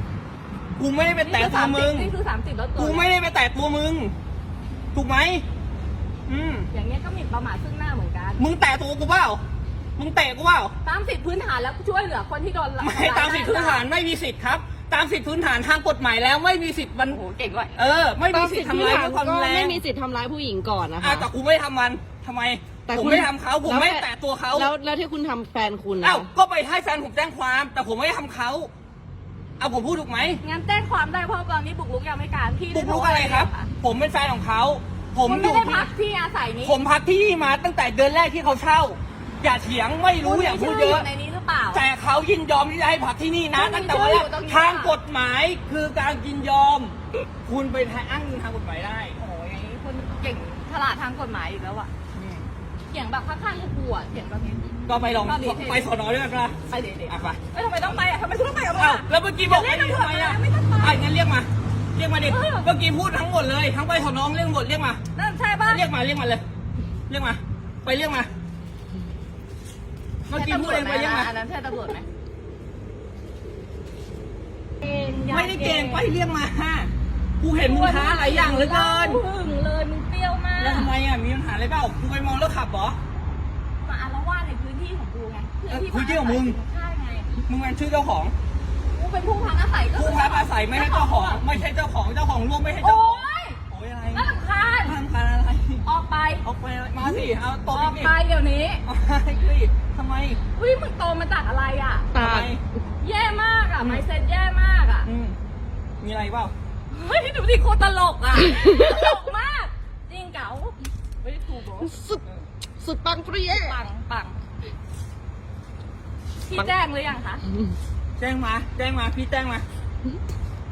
กูไม่ได้ไปแตะตัวมึง นี่คือสามสิบแล้วตัวกูไม่ได้ไปแตะตัวมึง ถูกไหม อืม อย่างเงี้ยก็หมิ่นประมาทซึ่งหน้าเหมือนกันมึงแตะตัวกูเปล่า มึงแตะกูเปล่า ตามสิทธิพื้นฐานแล้วช่วยเหลือคนที่โดนไม่ตามสิทธิพื้นฐานไม่มีสิทธิ์ครับ ตามสิทธิพื้นฐานทางกฎหมายแล้วไม่มีสิทธิ์มันโอ้โหเก่งด้วยเออ ไม่มีสิทธิ์ทำร้ายด้วยความรุนแรงไม่มีสิทธิ์ทำร้ายผู้หญิงก่อนนะอะคะ แต่กูไม่ทำมันทำไม แต่ผมคุณไม่ทำเขาผมไม่แล้วแตะตัวเขา แล้วแล้วที่คุณทำแฟนคุณนะอ้าวก็ไปให้แฟนผมแจ้งความ แต่ผมไม่ได้ทำเขาเอาผมพูดถูกไหมงั้นแจ้งความได้เพราะตอนนี้บุกรุกยังไม่การพี่บุกรุกอะไรครับ ผมเป็นแฟนของเขา ผมคุณอไม่ยู่ได้ที่พักที่อาศัยนี้ผมพักที่นี่มาตั้งแต่เดือนแรกที่เขาเช่า อย่าเถียงไม่รู้อย่าพูดเยอะ ในนี้หรือเปล่า แต่เขายินยอมที่จะให้พักที่นี่นะมันมีตั้งแต่วันแรกชื่ออยู่ตรงนี้ทางกฎหมายคือการยินยอม คุณไปอ้างอิงทางกฎหมายได้ โอ้ยคุณเก่งฉลาดทางกฎหมายอีกแล้วอะเถียง แบบข้างๆกูอะเถียงแบบนี้ ก็ไปลองตอนนี้ไปสอนอด้วยกันปะไปเดี๋ยวอะไปๆเอ้ยทำไมต้องไปอะทำไมคุณต้องไปกับมึงอ้าวอะแล้วเมื่อกี้บอกเดี๋ไม่ยวดีเรียกทำไมอะตำรวจมาไม่ต้องไปอะงั้นเรียกมาเรียกมาดิเออ เมื่อกี้พูดทั้งหมดเลยทั้งไปสอนองเรียกหมดเรียกมา นั่นใช่ปะเรียกมาเรียกมาเลยเรียกมา ไปเรียกมาเมื่อกี้พูดเองไปเรียกมา อันนั้นใช่ตำรวจไหมไม่ได้เก่งไปเรียกมากูเห็นมึงท้าหลายอย่างเหลือเกินหึงเลยมึงเปรี้ยวมาก แล้วทำไมอะมีปัญหาอะไรเปล่ากูไปมองแล้วขับเหรอ มาอาละวาดในพื้นที่ของกูไงเออพื้นที่ของมึง ใช่ไงมึงเป็นชื่อเจ้าของกูเป็นผู้พักอาศัยก็ผู้พักอาศัยไม่ใช่เจ้าของ ไม่ใช่เจ้าของเจ้าของร่วมไม่ใช่โอ้เจ้าของยโอ้ยอะไรน่ารำคาญทำการอะไรออกไปออกไปอะไรมาสิเอาตอบอกอีกไปเดี๋ยวนี้เอาไปสิทำไมอุ้ยมึงโตมาจากอะไรอะตาทำไมแย่มากอะไมเซ็ตแย่มากอะ อืมมีอะไรเปล่า เฮ้ยดูดิโคตรตลกอะ ตลกมาก จริงเก๋าไม่ได้ถูกโบ สุดสุดปังเปรี้ยปังปังพี่แจ้งหรือยังคะ แจ้งมา แจ้งมา พี่แจ้งมา